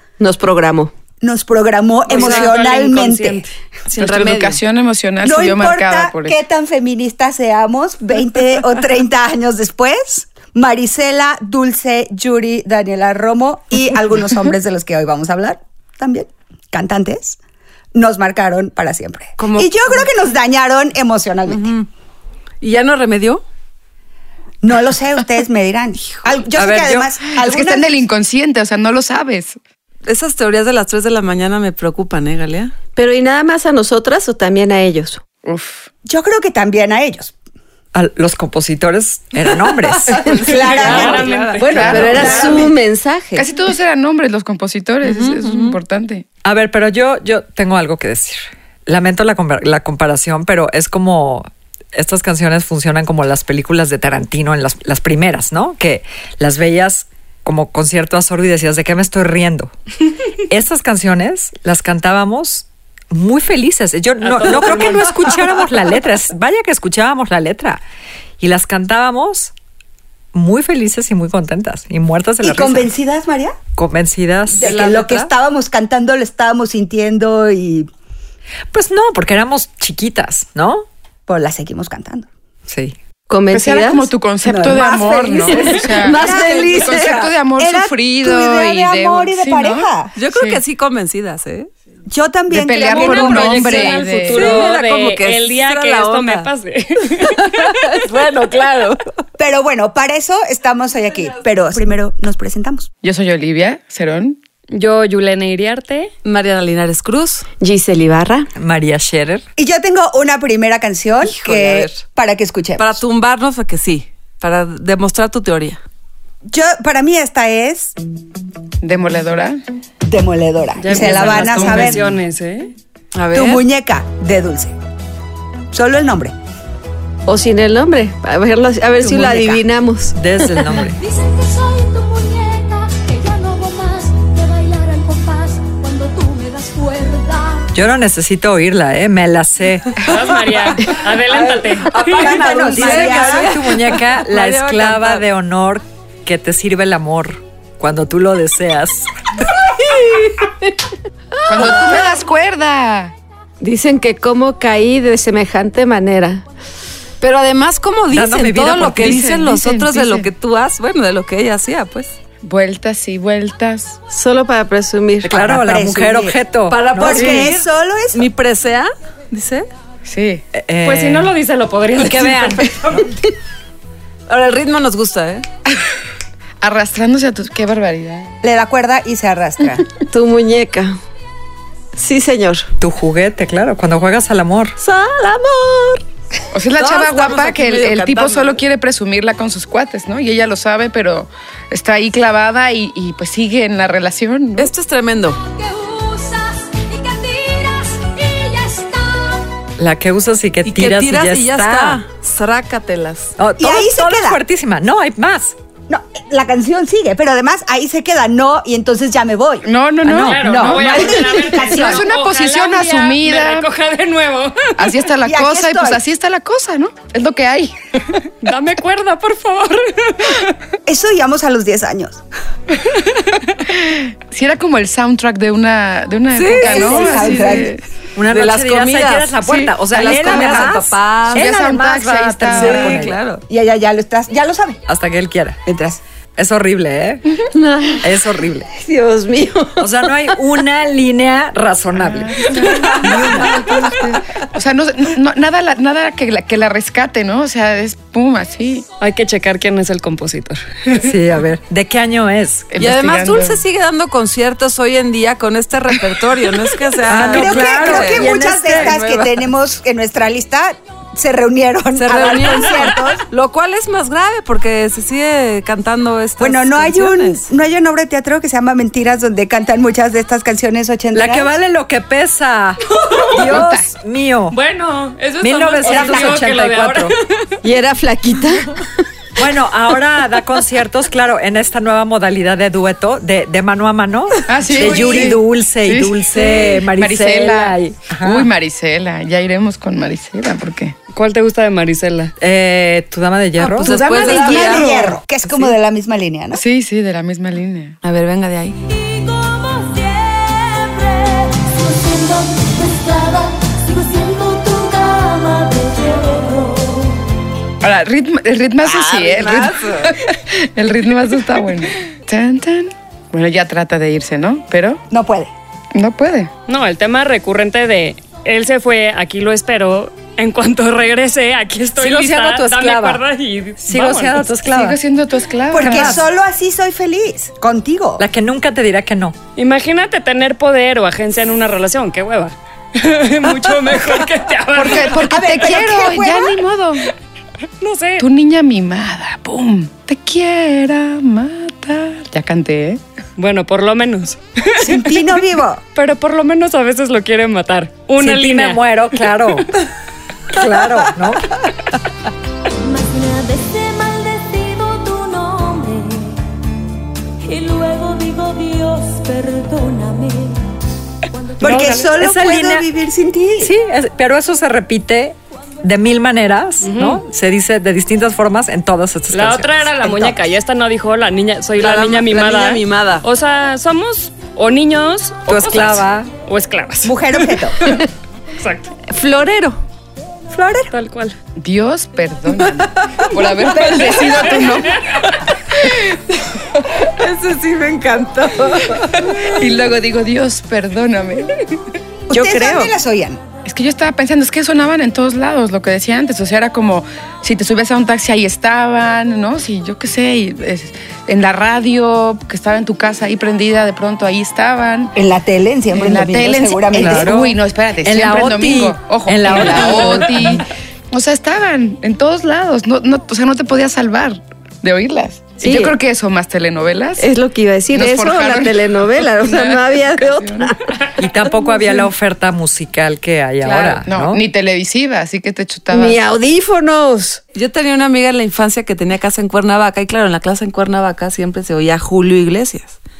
Nos programó. nos programó emocionalmente. inconsciente. Sin Nuestra remedio. educación emocional No se vio importa marcada por qué eso. tan feministas seamos 20 o 30 años después. Marisela, Dulce, Yuri, Daniela Romo y algunos hombres de los que hoy vamos a hablar también, cantantes, nos marcaron para siempre. Como- y yo creo que nos dañaron emocionalmente. ¿Y ya no remedió? No lo sé, ustedes me dirán. Al- yo A sé ver, que yo- además... Es que está en el inconsciente, o sea, no lo sabes. Esas teorías de las 3 de la mañana me preocupan, ¿eh, Galia? Pero ¿y nada más a nosotras o también a ellos? Uf. Yo creo que también a ellos. a- los compositores eran hombres. Claramente. Bueno, Claro, pero era claro. su mensaje. Casi todos eran hombres los compositores, eso es importante. A ver, pero yo, yo tengo algo que decir. Lamento la, compa- la comparación, pero es como estas canciones funcionan como las películas de Tarantino en las, las primeras, ¿no? Que las veías como concierto a sordo y decías, ¿de qué me estoy riendo? Estas canciones las cantábamos muy felices. Yo no, no creo que no escucháramos la letra. Es- Vaya que escuchábamos la letra. Y las cantábamos muy felices y muy contentas y muertas de la ¿Y risa. convencidas, María? convencidas De que lo que estábamos cantando lo estábamos sintiendo y Pues no, porque éramos chiquitas, ¿no? pues la seguimos cantando. Sí. Pues era Convencidas. como tu concepto No, de más amor, ¿no? felices. Más tu felices. concepto de amor Era tu sufrido idea y de de amor y de sí, ¿no? pareja. Yo creo Sí. que sí convencidas, ¿eh? Yo De también pelear creo por que- un proyección hombre. al de- futuro Sí, era de como que el día esa que era la esto onda. me pase. bueno, claro. Pero bueno, para eso estamos hoy aquí. Pero primero nos presentamos. Yo soy Olivia Cerón. Yo, Yulena Iriarte. Mariana Linares Cruz. Giselle Ibarra. María Scherer. Y yo tengo una primera canción Híjole, a que ver. para que escuchemos. Para tumbarnos a que sí. Para demostrar tu teoría. Yo para mí esta es Demoledora. demoledora. Se la empiezan van las a saber. confesiones, ¿eh? A ver. Tu muñeca de dulce. Solo el nombre. O sin el nombre. A, verlo- a ver Tu si lo muñeca. adivinamos. Desde el nombre. Dicen que soy tu muñeca, que ya no hago más que bailar al compás cuando tú me das cuerda. Yo no necesito oírla, ¿eh? Me la sé. Vas, María. Adelántate. apártanos, Dice que soy tu muñeca, la María va a esclava cantar. de honor que te sirve el amor cuando tú lo deseas. Cuando tú me das cuerda. Dicen que cómo caí de semejante manera. Pero además, como Dando mi dicen vida todo por lo que ti. dicen, Dicen, los dicen, otros de lo dicen. que tú haces, bueno, de lo que ella hacía, pues. Vueltas y vueltas. Solo para presumir. Claro, la presumir. mujer objeto. Para ¿no? Porque presumir. es solo eso. Mi presea, dice. Sí. Eh, Pues si no lo dice, lo podría decir. Que vean. Ahora el ritmo nos gusta, ¿eh? Arrastrándose a tus. Qué barbaridad. Le da cuerda y se arrastra. Tu muñeca. Sí, señor. Tu juguete, claro, cuando juegas al amor. Salamor. O sea, es la Todos chava estamos guapa aquí que el, medio el tipo cantando, solo ¿no? quiere presumirla con sus cuates, ¿no? Y ella lo sabe, pero está ahí clavada y, y, pues sigue en la relación. ¿no? Esto es tremendo. Que usas y que tiras y ya está. La que usas y que Y tiras, que tiras y ya, está. Zrácatelas. Oh, Y todo- ahí se todo queda. es fuertísima. No, hay más. No, la canción sigue, pero además ahí se queda no y entonces ya me voy. No, no, no. Claro, no, Ah, no, voy a no hay volver a ver. explicación. Es una Ojalá posición un día asumida. Me recoja de nuevo. Así está la Y aquí cosa y pues estoy. así está la cosa, ¿no? Es lo que hay. Dame cuerda, por favor. Eso íbamos a los 10 años. Si era como el soundtrack de una de una Sí, época, sí, ¿no? sí, Así soundtrack. de- Una De noche las dirás, ahí comidas. tienes la puerta. Sí. O sea, De las él comidas además- de papás. él Subías a un además taxi, va a ahí está. terminar Sí, con él. claro. Y ella ya lo estás, ya lo sabe. Hasta que él quiera. Mientras. Es horrible, ¿eh? Es horrible. Dios mío. O sea, no hay una línea razonable. O sea, no, no- nada, la- nada que, la, que la rescate, ¿no? O sea, es pum, así. Hay que checar quién es el compositor. Sí, a ver. ¿De qué año es? Y además investigando. Dulce sigue dando conciertos hoy en día con este repertorio, no es que sea... Ah, no, Creo, claro. que, creo que Y en muchas de este estas nueva. que tenemos en nuestra lista se reunieron. se a dar reunieron conciertos. Lo cual es más grave porque se sigue cantando estas Bueno, no hay, un, canciones. no hay una obra de teatro que se llama Mentiras donde cantan muchas de estas canciones ochenteras. La que vale lo que pesa. Dios mío. Bueno, eso es lo 1984. de ahora. Y era flaquita. Bueno, ahora da conciertos, claro, en esta nueva modalidad de dueto, de, de mano a mano. Ah, sí. De Yuri Sí. Dulce y Sí. Dulce Maricela. y- Ajá. Uy, Marisela. Ya iremos con Marisela, porque. ¿Cuál te gusta de Marisela? Eh, ¿Tu dama de hierro? pues después de Dama de hierro. hierro, que es como de la misma línea, ¿no? Sí, sí, de la misma línea. A ver, venga de ahí. Y como siempre, sigo siendo tu esclava, sigo siendo tu cama de hierro. Ahora, ritmo, el ritmazo sí, eh, el ritmo. El ritmazo está bueno. Tan, tan. Bueno, ya trata de irse, ¿no? Pero No puede. Ah, no puede. No, el tema recurrente de él se fue, aquí lo espero. En cuanto regrese, aquí estoy Sigo lista. siendo tu dame esclava. cuerda y Sigo siendo vámonos. tu esclava. Sigo siendo tu esclava. Porque solo así soy feliz contigo. La que nunca te dirá que no. Imagínate tener poder o agencia en una relación, qué hueva. Mucho mejor que te abarque. Porque, porque A ver, te ¿pero quiero, qué ya hueva? ni modo. No sé. Tu niña mimada, ¡pum! Te quiera matar. Ya canté, ¿eh? Bueno, por lo menos. Sin ti no vivo. Pero por lo menos a veces lo quieren matar. Una Sin ti línea. me muero, claro. claro, ¿no? Más de una vez he maldecido tu nombre y luego digo Dios perdóname. Porque No, solo esa puedo línea- vivir sin ti. Sí, es- pero eso se repite de mil maneras, ¿no? Se dice de distintas formas en todas estas La canciones. otra era la muñeca y esta no dijo la niña, soy La la, dama- niña la mimada. niña mimada. O sea, somos o niños Tu o cosas. esclava. o esclavas. Mujer objeto. Exacto. Florero. Florer. Tal cual. Dios perdóname por haber bendecido tu nombre. Ese sí me encantó. Y luego digo, Dios perdóname. Yo creo. dónde las oían? Es que yo estaba pensando, es que sonaban en todos lados lo que decía antes. O sea, era como si te subías a un taxi, ahí estaban, ¿no? Si yo qué sé, y, es- en la radio, que estaba en tu casa ahí prendida, de pronto ahí estaban. En la tele, en siempre en la domingo, tele, en- seguramente. en- uy, no, espérate, En la siempre en OTI. domingo. Ojo, En la OTI. O sea, estaban en todos lados. No, no, o sea, no te podías salvar de oírlas. Sí. Yo creo que eso, más telenovelas. Es lo que iba a decir, Nos eso o la forjaron. telenovela, o sea, no había de Canción. otra. Y tampoco había la oferta musical que hay ahora. no, No, ni televisiva, así que te chutabas. Ni audífonos. Yo tenía una amiga en la infancia que tenía casa en Cuernavaca y claro, en la clase en Cuernavaca siempre se oía Julio Iglesias.